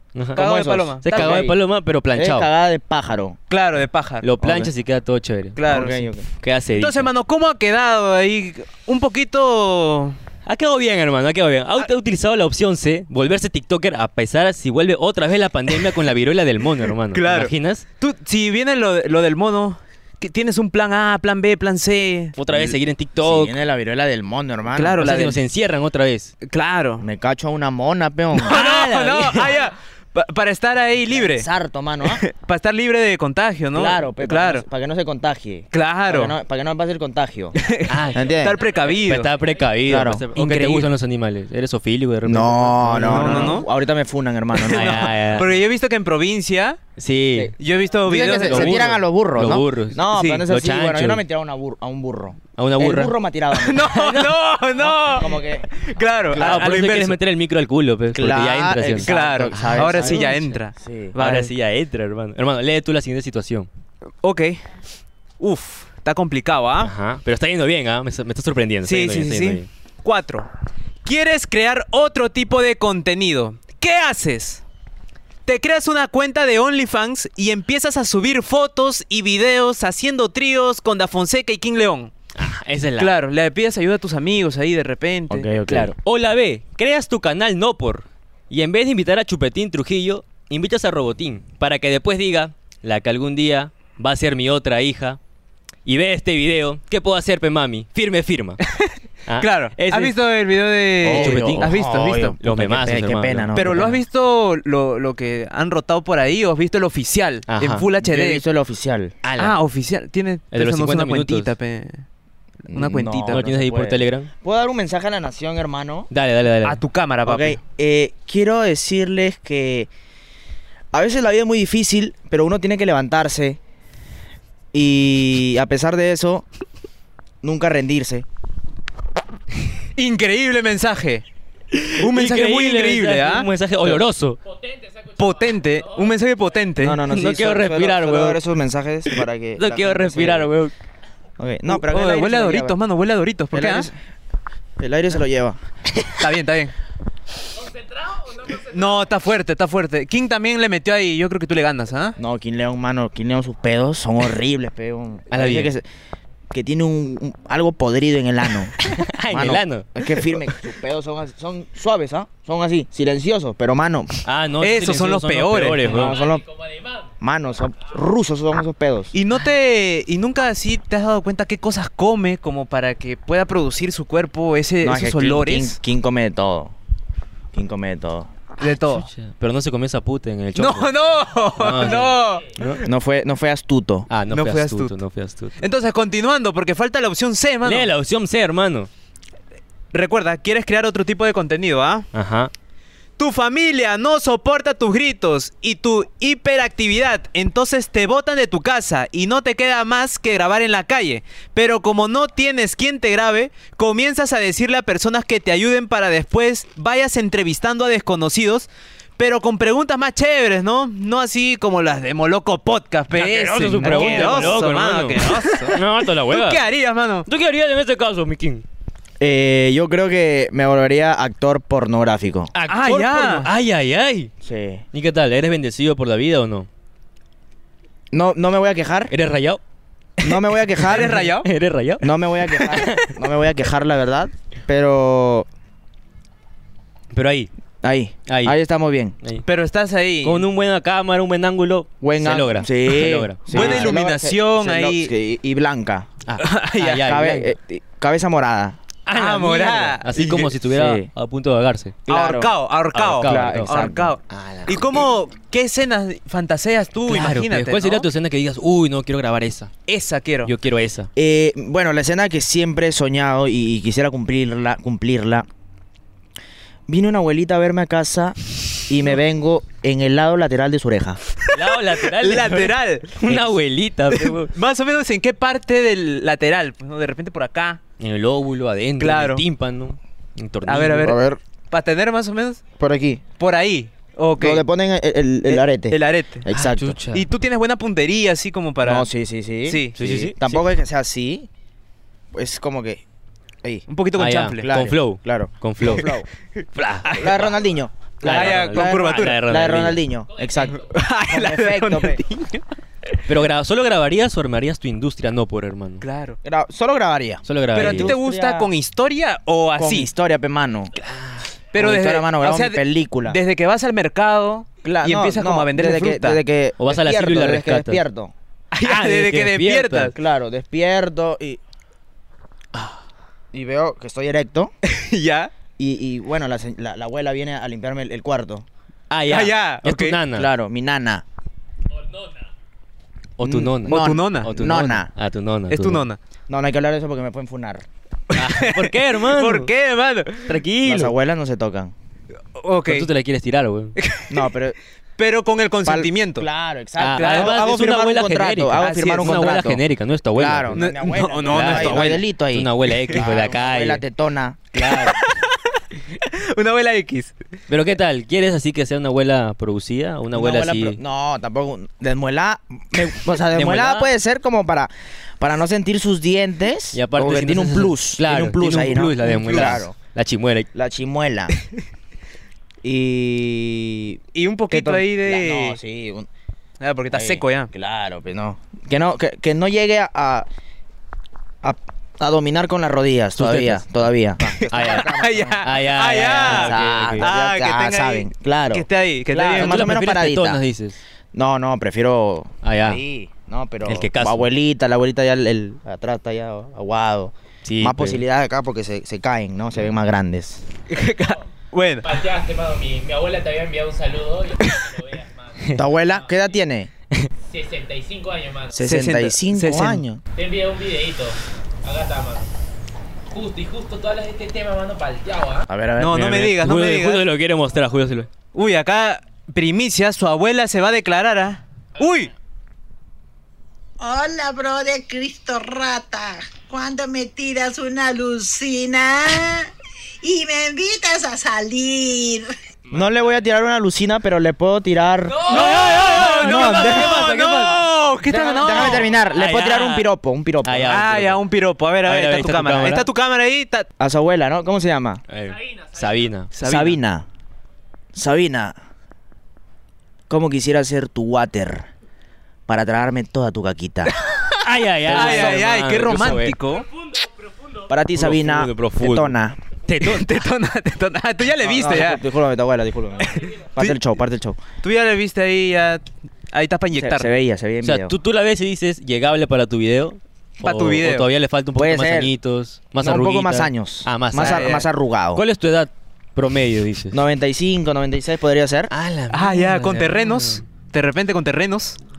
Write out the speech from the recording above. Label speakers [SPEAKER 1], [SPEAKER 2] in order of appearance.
[SPEAKER 1] Ajá.
[SPEAKER 2] Cagado
[SPEAKER 3] Como
[SPEAKER 2] de
[SPEAKER 3] esos.
[SPEAKER 2] paloma.
[SPEAKER 1] Se
[SPEAKER 3] Está
[SPEAKER 1] cagó
[SPEAKER 3] ok.
[SPEAKER 1] de paloma, pero
[SPEAKER 3] Es
[SPEAKER 1] planchado.
[SPEAKER 3] cagada de pájaro.
[SPEAKER 2] Claro, de paja.
[SPEAKER 1] Lo planchas y queda todo chévere.
[SPEAKER 2] Claro.
[SPEAKER 3] Ok,
[SPEAKER 2] sí.
[SPEAKER 3] ok.
[SPEAKER 1] Queda sedito.
[SPEAKER 2] Entonces, hermano, ¿cómo ha quedado ahí? Un poquito
[SPEAKER 1] Ha quedado "Ah, bien, hermano, ha quedado bien. Ha ut- ha utilizado la opción C, volverse TikToker, a pesar si vuelve otra vez la pandemia con la viruela del mono, hermano. ¿Te
[SPEAKER 2] Claro.
[SPEAKER 1] imaginas?
[SPEAKER 2] Tú, si viene lo, lo del mono, que tienes un plan A, plan B, plan C.
[SPEAKER 1] Otra vez seguir en
[SPEAKER 3] Si
[SPEAKER 1] TikTok.
[SPEAKER 3] viene la viruela del mono, hermano.
[SPEAKER 2] Claro,
[SPEAKER 1] o
[SPEAKER 3] O sea,
[SPEAKER 1] sea,
[SPEAKER 2] la
[SPEAKER 1] si
[SPEAKER 2] del-
[SPEAKER 1] nos encierran otra vez.
[SPEAKER 2] Claro.
[SPEAKER 3] Me cacho a una mona, peón.
[SPEAKER 2] No,
[SPEAKER 1] ¡Ah, la
[SPEAKER 2] no,
[SPEAKER 1] mierda!
[SPEAKER 2] ah, ya. Pa- para estar ahí libre.
[SPEAKER 3] Sarto, mano, ¿ah?
[SPEAKER 2] Para estar libre de contagio, ¿no?
[SPEAKER 3] Claro, pe,
[SPEAKER 2] claro.
[SPEAKER 3] Para, que no se contagie.
[SPEAKER 2] Claro.
[SPEAKER 3] Para que
[SPEAKER 2] Ah,
[SPEAKER 3] no, Pues para que no pase el contagio.
[SPEAKER 1] Ay,
[SPEAKER 3] ¿Entiendes?
[SPEAKER 2] Estar precavido.
[SPEAKER 1] está precavido.
[SPEAKER 3] Claro.
[SPEAKER 1] Aunque te
[SPEAKER 2] Increíble.
[SPEAKER 1] gustan los animales. Eres ofílico de repente. Ah,
[SPEAKER 3] No, no,
[SPEAKER 2] No,
[SPEAKER 3] no,
[SPEAKER 2] no,
[SPEAKER 3] no,
[SPEAKER 2] no.
[SPEAKER 3] Ahorita me funan, hermano. no.
[SPEAKER 1] Ay, ay, ay.
[SPEAKER 2] Porque yo he visto que en provincia,
[SPEAKER 1] Sí.
[SPEAKER 2] yo he visto
[SPEAKER 3] Dicen
[SPEAKER 2] videos
[SPEAKER 3] que
[SPEAKER 2] de
[SPEAKER 3] se,
[SPEAKER 1] los
[SPEAKER 3] se
[SPEAKER 1] burros.
[SPEAKER 3] tiran a los burros,
[SPEAKER 1] Los
[SPEAKER 3] ¿no?
[SPEAKER 1] burros.
[SPEAKER 3] No,
[SPEAKER 2] Sí,
[SPEAKER 3] pero no es
[SPEAKER 1] los
[SPEAKER 3] así. Bueno,
[SPEAKER 1] chanchos.
[SPEAKER 3] yo no me tiraba a, una bur- a un burro.
[SPEAKER 1] A una burra.
[SPEAKER 3] El burro me ha tirado.
[SPEAKER 2] No, no, no.
[SPEAKER 3] Como que...
[SPEAKER 2] Claro, a-
[SPEAKER 1] Claro,
[SPEAKER 2] a,
[SPEAKER 1] por
[SPEAKER 2] lo
[SPEAKER 1] eso quieres
[SPEAKER 2] Ah, inverso.
[SPEAKER 1] meter el micro al culo, pues, porque ya entra. ¿sí?
[SPEAKER 3] exacto,
[SPEAKER 2] Claro,
[SPEAKER 3] ¿sabes?
[SPEAKER 2] ahora sí
[SPEAKER 3] ¿sabes?
[SPEAKER 2] ya entra.
[SPEAKER 3] Sí.
[SPEAKER 1] Ahora sí ya entra, hermano. Hermano, lee tú la siguiente situación.
[SPEAKER 2] Ok. Uf, está complicado, ¿ah?
[SPEAKER 1] Ajá. Pero está yendo bien, ¿ah? Me, está- me está sorprendiendo. está
[SPEAKER 2] Sí,
[SPEAKER 1] yendo
[SPEAKER 2] sí,
[SPEAKER 1] bien,
[SPEAKER 2] sí,
[SPEAKER 1] está yendo
[SPEAKER 2] sí. Cuatro. ¿Quieres crear otro tipo de contenido? ¿Qué haces? Te creas una cuenta de OnlyFans y empiezas a subir fotos y videos haciendo tríos con Da Fonseca y King León.
[SPEAKER 1] bien. Ah, esa es la.
[SPEAKER 2] Claro, le pides ayuda a tus amigos ahí de repente.
[SPEAKER 3] Ok, ok.
[SPEAKER 1] Claro. O la B, creas tu canal no por. Y en vez de invitar a Chupetín Trujillo, invitas a Robotín. Para que después diga, la que algún día va a ser mi otra hija. Y ve este video. ¿Qué puedo hacer, pe mami? Firme, firma. Ah,
[SPEAKER 2] Claro.
[SPEAKER 1] ese
[SPEAKER 2] ¿Has
[SPEAKER 1] es-
[SPEAKER 2] visto el video de
[SPEAKER 1] Obvio, Chupetín?
[SPEAKER 2] ¿Has visto? ¿Has visto?
[SPEAKER 1] Los memazos,
[SPEAKER 3] qué, pe- qué
[SPEAKER 1] hermano.
[SPEAKER 3] pena, ¿no?
[SPEAKER 2] Pero
[SPEAKER 3] qué
[SPEAKER 2] lo has
[SPEAKER 3] pena.
[SPEAKER 2] visto lo, lo que han rotado por ahí o has visto el oficial
[SPEAKER 1] Ajá.
[SPEAKER 2] en Full
[SPEAKER 3] Yo he
[SPEAKER 2] HD.
[SPEAKER 3] visto el oficial.
[SPEAKER 1] Ala.
[SPEAKER 2] Ah, oficial. Tiene
[SPEAKER 1] El de los
[SPEAKER 2] eso no es
[SPEAKER 1] 50
[SPEAKER 2] una
[SPEAKER 1] minutos.
[SPEAKER 2] cuentita, pe.
[SPEAKER 3] Mm,
[SPEAKER 2] Una cuentita.
[SPEAKER 1] ¿No lo tienes
[SPEAKER 3] se
[SPEAKER 1] ahí por
[SPEAKER 3] puede.
[SPEAKER 1] Telegram?
[SPEAKER 3] ¿Puedo dar un mensaje a la nación, hermano?
[SPEAKER 1] Dale, dale, dale.
[SPEAKER 2] A tu cámara, Ah, papi.
[SPEAKER 3] Ok, eh, quiero decirles que a veces la vida es muy difícil, pero uno tiene que levantarse. Y a pesar de eso, nunca rendirse.
[SPEAKER 2] Increíble mensaje. Un mensaje muy increíble,
[SPEAKER 1] mensaje,
[SPEAKER 2] ¿ah?
[SPEAKER 1] Un mensaje oloroso.
[SPEAKER 4] Potente, saco el
[SPEAKER 2] Potente, un mensaje potente.
[SPEAKER 3] No, no, no.
[SPEAKER 1] No
[SPEAKER 3] sí,
[SPEAKER 1] quiero
[SPEAKER 3] solo-
[SPEAKER 1] respirar,
[SPEAKER 3] solo- solo
[SPEAKER 1] weón.
[SPEAKER 3] dar esos mensajes para que...
[SPEAKER 1] No
[SPEAKER 3] la
[SPEAKER 1] quiero
[SPEAKER 3] gente se-
[SPEAKER 1] respirar, weón.
[SPEAKER 3] Ok, No, pero acá
[SPEAKER 2] Oye,
[SPEAKER 3] el aire se
[SPEAKER 2] huele a
[SPEAKER 3] lo
[SPEAKER 2] Doritos,
[SPEAKER 3] lleva.
[SPEAKER 2] mano, huele a Doritos. ¿Por
[SPEAKER 3] El
[SPEAKER 2] qué?
[SPEAKER 3] aire
[SPEAKER 2] ah?
[SPEAKER 3] se- El aire se lo lleva.
[SPEAKER 2] Está bien, está bien.
[SPEAKER 4] ¿Concentrado o no concentrado?
[SPEAKER 2] No, está fuerte, está fuerte. King también le metió ahí, yo creo que tú le ganas, ¿ah?
[SPEAKER 3] No, King León, mano, King León, sus pedos son horribles, peón.
[SPEAKER 1] A la
[SPEAKER 3] Parece
[SPEAKER 1] vida.
[SPEAKER 3] Que, se- que tiene un, un- algo podrido en el ano.
[SPEAKER 1] Ah, en
[SPEAKER 3] Mano,
[SPEAKER 1] el ano.
[SPEAKER 3] Es que firme, sus pedos son, así- son suaves, ¿ah? Son así, silenciosos, pero mano,
[SPEAKER 1] Ah, no.
[SPEAKER 2] Esos son
[SPEAKER 1] silenciosos
[SPEAKER 2] los peores,
[SPEAKER 1] weón.
[SPEAKER 3] no, son los-
[SPEAKER 4] Como alemán.
[SPEAKER 3] mano, son rusos son esos pedos.
[SPEAKER 2] Y no te y nunca así te has dado cuenta qué cosas come como para que pueda producir su cuerpo ese
[SPEAKER 3] No, es que
[SPEAKER 2] esos
[SPEAKER 3] King-
[SPEAKER 2] olores
[SPEAKER 3] King, King come de todo. King Ah, come de todo.
[SPEAKER 2] de todo.
[SPEAKER 1] Chucha, Pero no se comió esa puta en el
[SPEAKER 2] No,
[SPEAKER 1] choco.
[SPEAKER 2] no,
[SPEAKER 1] No,
[SPEAKER 2] no.
[SPEAKER 3] No fue, no fue astuto.
[SPEAKER 1] Ah, no,
[SPEAKER 2] No
[SPEAKER 1] fue,
[SPEAKER 2] fue
[SPEAKER 1] astuto,
[SPEAKER 2] astuto.
[SPEAKER 1] no fue astuto.
[SPEAKER 2] Entonces, continuando, porque falta la opción C, mano.
[SPEAKER 1] Lee la opción C, hermano.
[SPEAKER 2] Recuerda, quieres crear otro tipo de contenido, ¿ah?
[SPEAKER 1] Ajá.
[SPEAKER 2] Tu familia no soporta tus gritos y tu hiperactividad, entonces te botan de tu casa y no te queda más que grabar en la calle. Pero como no tienes quien te grabe, comienzas a decirle a personas que te ayuden para después vayas entrevistando a desconocidos, Pero con preguntas más chéveres, ¿no? No así como las de Moloco Podcast, PS.
[SPEAKER 1] Asqueroso su pregunta, Moloco, hermano. Me mato la
[SPEAKER 2] ¿Tú
[SPEAKER 1] hueva.
[SPEAKER 2] qué harías, mano?
[SPEAKER 1] ¿Tú qué harías en este caso, mi king?
[SPEAKER 3] Eh, yo creo que me volvería actor pornográfico.
[SPEAKER 2] Ah,
[SPEAKER 1] Actor
[SPEAKER 2] ya.
[SPEAKER 1] porno- Ay, ay, ay.
[SPEAKER 3] Sí.
[SPEAKER 1] ¿Y qué tal? ¿Eres bendecido por la vida o no?
[SPEAKER 3] No, no me voy a quejar.
[SPEAKER 1] ¿Eres rayado?
[SPEAKER 3] No me voy a quejar.
[SPEAKER 2] ¿Eres rayado?
[SPEAKER 1] ¿Eres rayado?
[SPEAKER 3] No me voy a quejar. No me voy a quejar, la verdad. Pero
[SPEAKER 1] Pero ahí,
[SPEAKER 3] ahí.
[SPEAKER 1] Ahí.
[SPEAKER 3] Ahí, estamos bien.
[SPEAKER 1] ahí.
[SPEAKER 2] Pero estás ahí.
[SPEAKER 1] Con una buena cámara, un buen ángulo,
[SPEAKER 3] Buen
[SPEAKER 1] se
[SPEAKER 3] ang-
[SPEAKER 1] logra.
[SPEAKER 3] Sí.
[SPEAKER 1] Se logra.
[SPEAKER 3] sí.
[SPEAKER 2] Buena
[SPEAKER 3] Se logra,
[SPEAKER 2] iluminación
[SPEAKER 3] se- se lo-
[SPEAKER 2] ahí.
[SPEAKER 3] sí, y blanca.
[SPEAKER 1] Ah, ay, ay,
[SPEAKER 3] Cabe-
[SPEAKER 1] ay.
[SPEAKER 3] eh, eh, cabeza morada.
[SPEAKER 1] Ah, la
[SPEAKER 2] Ah, morada.
[SPEAKER 1] mierda. Así como si estuviera
[SPEAKER 3] Sí.
[SPEAKER 1] a punto de ahogarse.
[SPEAKER 3] Claro.
[SPEAKER 2] Ahorcado, ahorcado.
[SPEAKER 1] Ahorcado,
[SPEAKER 3] Claro, Ah,
[SPEAKER 1] ahorcado.
[SPEAKER 3] exacto.
[SPEAKER 2] ahorcado. ¿Y cómo, qué escenas fantaseas tú?
[SPEAKER 1] Claro,
[SPEAKER 2] Imagínate.
[SPEAKER 1] pues, ¿Cuál sería
[SPEAKER 2] ¿no?
[SPEAKER 1] tu escena que digas, uy, no quiero grabar esa?
[SPEAKER 2] Esa quiero.
[SPEAKER 1] Yo quiero esa.
[SPEAKER 3] Eh, bueno, la escena que siempre he soñado y, y quisiera cumplirla, cumplirla. Vino una abuelita a verme a casa y me vengo en el lado lateral de su oreja.
[SPEAKER 1] Lado lateral.
[SPEAKER 2] Lateral.
[SPEAKER 1] Una abuelita, pe, weón.
[SPEAKER 2] Más o menos en qué parte del lateral. Pues, ¿no? De repente por acá.
[SPEAKER 1] En el óvulo, adentro, en
[SPEAKER 2] Claro.
[SPEAKER 1] el tímpano. en tornillo.
[SPEAKER 2] A ver, a ver. Para tener más o menos
[SPEAKER 3] por aquí.
[SPEAKER 2] por ahí. Ok. Eh,
[SPEAKER 3] Donde ponen el, el- el arete.
[SPEAKER 2] El arete.
[SPEAKER 1] Ah,
[SPEAKER 3] Exacto.
[SPEAKER 1] chucha.
[SPEAKER 2] Y tú tienes buena puntería, así como para.
[SPEAKER 3] No, sí, sí, sí.
[SPEAKER 2] Sí.
[SPEAKER 1] Sí, sí, sí.
[SPEAKER 3] Tampoco es que sea así. Es como que. Ahí.
[SPEAKER 2] Un poquito con
[SPEAKER 1] Ah, ya,
[SPEAKER 2] chanfle.
[SPEAKER 1] claro. Con flow.
[SPEAKER 3] Claro.
[SPEAKER 1] Con flow.
[SPEAKER 3] Flow.
[SPEAKER 1] Fla.
[SPEAKER 3] La de Ronaldinho.
[SPEAKER 1] La de
[SPEAKER 3] de-
[SPEAKER 1] Ronaldinho.
[SPEAKER 3] de-
[SPEAKER 1] Con curvatura.
[SPEAKER 3] La de Ronaldinho. Exacto. Con
[SPEAKER 2] La de
[SPEAKER 3] efecto, pe.
[SPEAKER 1] Pero gra- solo grabarías o armarías tu industria, no por hermano.
[SPEAKER 2] Claro.
[SPEAKER 3] Gra- Solo grabaría.
[SPEAKER 1] Solo
[SPEAKER 2] Pero
[SPEAKER 1] grabarías.
[SPEAKER 2] a ti te gusta
[SPEAKER 3] Industria-
[SPEAKER 2] con historia o
[SPEAKER 3] Con
[SPEAKER 2] así.
[SPEAKER 3] historia, pe mano.
[SPEAKER 2] Pero
[SPEAKER 3] con
[SPEAKER 2] desde,
[SPEAKER 3] historia, mano, grabo mi
[SPEAKER 2] de-
[SPEAKER 3] película.
[SPEAKER 2] desde que vas al mercado
[SPEAKER 3] Cla-
[SPEAKER 2] y
[SPEAKER 3] no,
[SPEAKER 2] empiezas
[SPEAKER 3] no,
[SPEAKER 2] como a vender
[SPEAKER 3] desde
[SPEAKER 2] fruta.
[SPEAKER 3] Que, desde que
[SPEAKER 1] O vas al asilo y
[SPEAKER 3] despierto,
[SPEAKER 1] la
[SPEAKER 3] desde que
[SPEAKER 1] rescatas.
[SPEAKER 3] despierto.
[SPEAKER 2] Ah, desde, que despiertas.
[SPEAKER 3] Claro, despierto y.
[SPEAKER 2] Ah.
[SPEAKER 3] Y veo que estoy erecto.
[SPEAKER 2] ya.
[SPEAKER 3] Y, y bueno, la, se- la- la abuela viene a limpiarme el, el cuarto.
[SPEAKER 1] Ah, ya.
[SPEAKER 2] Ah, ya,
[SPEAKER 1] Es
[SPEAKER 2] ok.
[SPEAKER 1] tu nana.
[SPEAKER 3] Claro, mi nana.
[SPEAKER 1] O tu
[SPEAKER 3] Mm,
[SPEAKER 1] nona.
[SPEAKER 3] no.
[SPEAKER 2] O tu nona.
[SPEAKER 1] O tu
[SPEAKER 3] Nona.
[SPEAKER 1] Ah, tu nona.
[SPEAKER 2] Es tu nona.
[SPEAKER 3] No, no hay que hablar de eso porque me pueden funar.
[SPEAKER 1] Ah, ¿Por qué, hermano?
[SPEAKER 2] ¿Por qué, hermano?
[SPEAKER 3] Las
[SPEAKER 1] Tranquilo.
[SPEAKER 3] abuelas no se tocan.
[SPEAKER 2] Ok.
[SPEAKER 1] Pero tú te la quieres tirar, güey.
[SPEAKER 3] No, pero.
[SPEAKER 2] Pero con el consentimiento.
[SPEAKER 3] Claro,
[SPEAKER 1] Ah,
[SPEAKER 3] exacto.
[SPEAKER 2] claro.
[SPEAKER 3] Hago-
[SPEAKER 1] además
[SPEAKER 3] hago
[SPEAKER 1] es una
[SPEAKER 3] firmar
[SPEAKER 1] abuela
[SPEAKER 3] un contrato.
[SPEAKER 1] genérica. Ah,
[SPEAKER 3] Hago
[SPEAKER 2] Así
[SPEAKER 3] firmar
[SPEAKER 2] es,
[SPEAKER 3] un
[SPEAKER 1] una
[SPEAKER 3] contrato.
[SPEAKER 1] abuela genérica, no es tu abuela. pues.
[SPEAKER 3] Claro,
[SPEAKER 1] güey.
[SPEAKER 3] no,
[SPEAKER 2] No,
[SPEAKER 3] mi abuela,
[SPEAKER 2] no, no,
[SPEAKER 3] claro,
[SPEAKER 2] no es tu
[SPEAKER 3] hay- hay
[SPEAKER 2] abuela.
[SPEAKER 3] delito ahí.
[SPEAKER 1] Es una abuela X, pues, de
[SPEAKER 3] Claro,
[SPEAKER 1] acá.
[SPEAKER 3] Abuela
[SPEAKER 1] y-
[SPEAKER 3] tetona.
[SPEAKER 1] Claro.
[SPEAKER 2] Una abuela X.
[SPEAKER 1] Pero ¿qué tal? ¿Quieres así que sea una abuela producida? ¿Una abuela, así?
[SPEAKER 3] pro- No, tampoco. Desmuelada. me- o sea,
[SPEAKER 1] Desmuelada.
[SPEAKER 3] desmuelada puede ser como para, para no sentir sus dientes.
[SPEAKER 1] Y aparte
[SPEAKER 3] porque
[SPEAKER 1] si no
[SPEAKER 3] tiene
[SPEAKER 1] se
[SPEAKER 3] un
[SPEAKER 1] hace-
[SPEAKER 3] plus.
[SPEAKER 1] Claro,
[SPEAKER 3] tiene un plus ahí, ¿no?
[SPEAKER 1] la de abuela.
[SPEAKER 3] Claro.
[SPEAKER 1] La chimuela.
[SPEAKER 3] La chimuela. y.
[SPEAKER 2] Y un
[SPEAKER 3] que
[SPEAKER 2] poquito
[SPEAKER 3] to-
[SPEAKER 2] ahí
[SPEAKER 3] la-
[SPEAKER 2] de.
[SPEAKER 3] no, sí. un-
[SPEAKER 2] Ah, porque está
[SPEAKER 3] ahí.
[SPEAKER 2] seco ya.
[SPEAKER 3] Claro, pero no. Que no, que, que no llegue a, a, a dominar con las rodillas
[SPEAKER 1] Sus
[SPEAKER 3] todavía.
[SPEAKER 1] tetas.
[SPEAKER 3] Todavía.
[SPEAKER 1] Ah, ya.
[SPEAKER 2] Ah, ya.
[SPEAKER 1] Ah, ya,
[SPEAKER 2] Ah,
[SPEAKER 1] ya, ya,
[SPEAKER 2] ya.
[SPEAKER 1] ok, ok.
[SPEAKER 2] Ah, que
[SPEAKER 3] Ya
[SPEAKER 2] tenga ahí.
[SPEAKER 3] saben, claro.
[SPEAKER 2] Que esté ahí. Que esté
[SPEAKER 3] Claro,
[SPEAKER 2] ahí.
[SPEAKER 3] tú
[SPEAKER 1] Más
[SPEAKER 3] la
[SPEAKER 1] o menos
[SPEAKER 3] prefieres
[SPEAKER 1] paradita.
[SPEAKER 3] tetonas,
[SPEAKER 1] dices.
[SPEAKER 3] No, no, prefiero.
[SPEAKER 1] Ah, ya.
[SPEAKER 3] Ahí. No, pero.
[SPEAKER 1] El que caza.
[SPEAKER 3] Abuelita, la abuelita ya el, el- atrás está ya aguado.
[SPEAKER 1] Sí, pues.
[SPEAKER 3] más
[SPEAKER 1] pe.
[SPEAKER 3] posibilidades acá porque se, se caen, ¿no? Se ven más grandes.
[SPEAKER 2] Bueno.
[SPEAKER 4] Pateaste, mano. Mi, mi abuela te había enviado un saludo y no lo veas, mano.
[SPEAKER 3] ¿Tu abuela qué edad tiene?
[SPEAKER 4] 65 años, mano.
[SPEAKER 3] 65
[SPEAKER 2] 60.
[SPEAKER 3] años.
[SPEAKER 4] Te envié un videito. Acá está, mano. Justo y justo tú hablas de este tema, mano, palteado, ¿ah?
[SPEAKER 3] A ver, a ver.
[SPEAKER 2] No, no
[SPEAKER 1] Mira,
[SPEAKER 2] me
[SPEAKER 1] mira.
[SPEAKER 2] digas, no me
[SPEAKER 1] Julio-
[SPEAKER 2] digas.
[SPEAKER 1] Julio lo quiere mostrar, Julio se lo...
[SPEAKER 2] Uy, acá, primicia, su abuela se va a declarar, ¿ah? ¡Uy!
[SPEAKER 5] Hola, brother Cristo Rata. Cuando me tiras una lucina y me invitas a salir.
[SPEAKER 3] No le voy a tirar una lucina, pero le puedo tirar.
[SPEAKER 2] ¡No,
[SPEAKER 3] no, no, ¿qué
[SPEAKER 1] pasa, qué
[SPEAKER 2] no! ¿Qué
[SPEAKER 3] Déjame,
[SPEAKER 2] tal? No.
[SPEAKER 3] déjame terminar. Le
[SPEAKER 1] Ah,
[SPEAKER 3] puedo
[SPEAKER 1] ya.
[SPEAKER 3] tirar un piropo, un piropo.
[SPEAKER 1] Ah, ya.
[SPEAKER 2] Ah, ya, un piropo. A ver, a ver, está, tu, cámara. Está tu cámara ahí. está-
[SPEAKER 3] A su abuela, ¿no? ¿Cómo se llama?
[SPEAKER 1] Sabina. Sabina.
[SPEAKER 3] Sabina. Sabina. ¿Cómo quisiera ser tu water para tragarme toda tu caquita?
[SPEAKER 1] Ay, ay,
[SPEAKER 2] Ay, ay, ay, qué
[SPEAKER 1] yo sabía.
[SPEAKER 2] romántico.
[SPEAKER 3] Para ti, Sabina,
[SPEAKER 1] Profundo, profundo.
[SPEAKER 3] tetona.
[SPEAKER 1] Tetón.
[SPEAKER 2] Tetona, tetona. Ah, tú ya le
[SPEAKER 3] No,
[SPEAKER 2] viste,
[SPEAKER 3] no,
[SPEAKER 2] ya.
[SPEAKER 3] discú- Discúlpame, tu abuela, discúlpame. Parte el show, parte el show.
[SPEAKER 2] Tú ya le viste ahí, ya. Ahí estás para
[SPEAKER 3] Se,
[SPEAKER 2] inyectar.
[SPEAKER 3] se veía, se veía
[SPEAKER 1] O
[SPEAKER 3] en
[SPEAKER 1] sea,
[SPEAKER 3] video.
[SPEAKER 1] tú, tú la ves y dices, llegable para tu video.
[SPEAKER 2] Para
[SPEAKER 1] o-
[SPEAKER 2] tu video.
[SPEAKER 1] O todavía le falta un poco
[SPEAKER 3] Puede
[SPEAKER 1] más
[SPEAKER 3] ser.
[SPEAKER 1] añitos, más
[SPEAKER 3] No, un poco más
[SPEAKER 1] arruguitas.
[SPEAKER 3] años.
[SPEAKER 1] Ah, más,
[SPEAKER 3] más,
[SPEAKER 1] años.
[SPEAKER 3] ar-
[SPEAKER 2] Ah, ya.
[SPEAKER 3] más arrugado.
[SPEAKER 1] ¿Cuál es tu edad promedio, dices?
[SPEAKER 3] 95, 96 podría ser.
[SPEAKER 1] Ah, la
[SPEAKER 2] Ah, ya,
[SPEAKER 1] mierda,
[SPEAKER 2] con terrenos. De repente con terrenos.